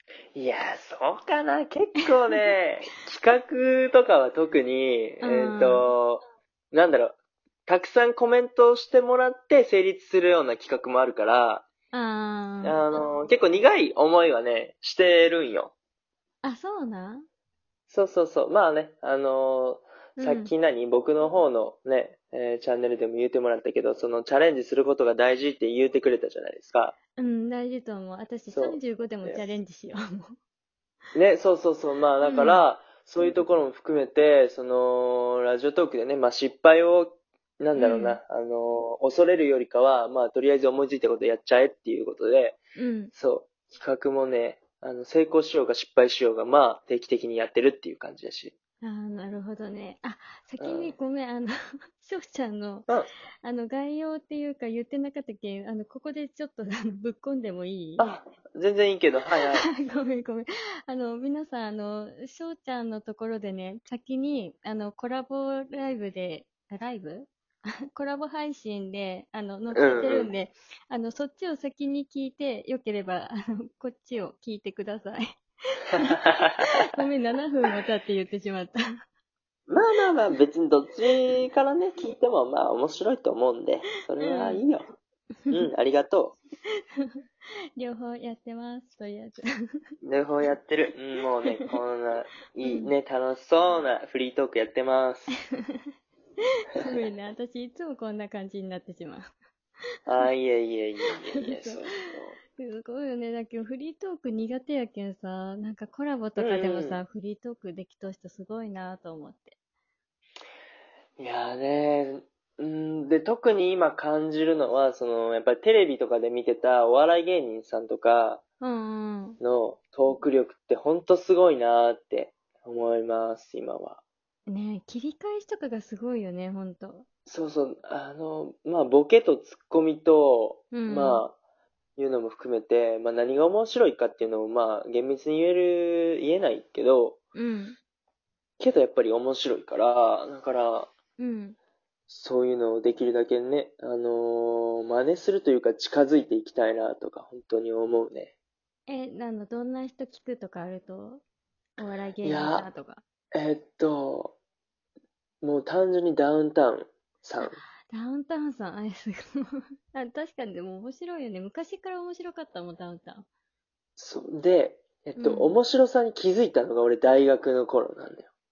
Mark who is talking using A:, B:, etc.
A: いやー、そうかな。結 構ね、企画とかは特に、えっ、
B: うん
A: と、なんだろう、たくさんコメントをしてもらって成立するような企画もあるから、
B: あー。
A: あの、結構苦い思いはね、してるんよ。
B: あ、そうなん
A: そうそうそう。まあね、あの
B: うん
A: さっき何、僕の方のね、えーチャンネルでも言ってもらったけど、そのチャレンジすることが大事って言ってくれたじゃないですか。
B: うん、大事と思う。私
A: そう
B: 35でもチャレンジしよう。も
A: ね、そうそうそう。まあ、だから、そういうところも含めて、その、ラジオトークでね、まあ、失敗を、なんだろうな、あの、恐れるよりかは、まあ、とりあえず思いついたことやっちゃえっていうことで、
B: ううん。
A: そう、企画もね、あの、成功しようが失敗しようが、まあ、定期的にやってるっていう感じだし。
B: ああ、なるほどね。あ、先
A: う
B: に
A: ん
B: ごめん、あの、 翔ちゃんの、
A: うん
B: あの、概要っていうか言ってなかったけん、あの、ここでちょっとあのぶっこんでもいい
A: あ、全然いいけど、はいはい。
B: ごめんごめん。あの、皆さん、あの、翔ちゃんのところでね、先に、あの、コラボライブで、あライブ コラボ配信で、あの、載っけてるんで、あの、そっちを先に聞いて、よければ、あの、こっちを聞いてください。 ごめん、7分も経って言ってしまった。
A: まあまあまあ、別にどっちからね、聞いても、まあ、面白いと思うんで、それはいいよ。うん、ありがとう。
B: 両方やってます、とりあえず。
A: 両方やってる。うん、もう ね、こんな、いいね、楽しそうなフリートークやってます。
B: すごい ね。私いつもこんな感じになってしまう。
A: あー、いえいえいえいえいえ、 そうそう。
B: すごいよね。だけどフリートーク苦手やけんさ、なんかコラボとかでもさ、
A: うんう
B: フリートークできとしてすごいなと思って。
A: いやーね、うん、で、特に今感じるのは、その、やっぱりテレビとかで見てたお笑い芸人さんとか
B: うんうん。
A: のトーク力ってほんとすごいなーって思います、今は。
B: ねえ切り返しとかがすごいよね、ほんと。
A: そうそう、あの、まあ、ボケとツッコミと、
B: うん
A: まあ、いうのも含めて、まあ、何が面白いかっていうのを、まあ、厳密に言える、言えないけど、
B: うん。
A: けどやっぱり面白いから、だから、
B: うん。
A: そういうのをできるだけね、あのー真似するというか近づいていきたいなとか、本当に思うね。
B: え、なんだ、どんな人聞くとかあるとお笑い芸
A: い
B: 人
A: や
B: さんとか。
A: えっと、もう単純にダウンタウンさん。
B: ダウンタウンさん、あれすご い。あ確かにでも面白いよね。昔から面白かったもん、ダウンタウン。
A: そうで、えっと、
B: うん
A: 面白さに気づいたのが俺大学の頃なんだよ。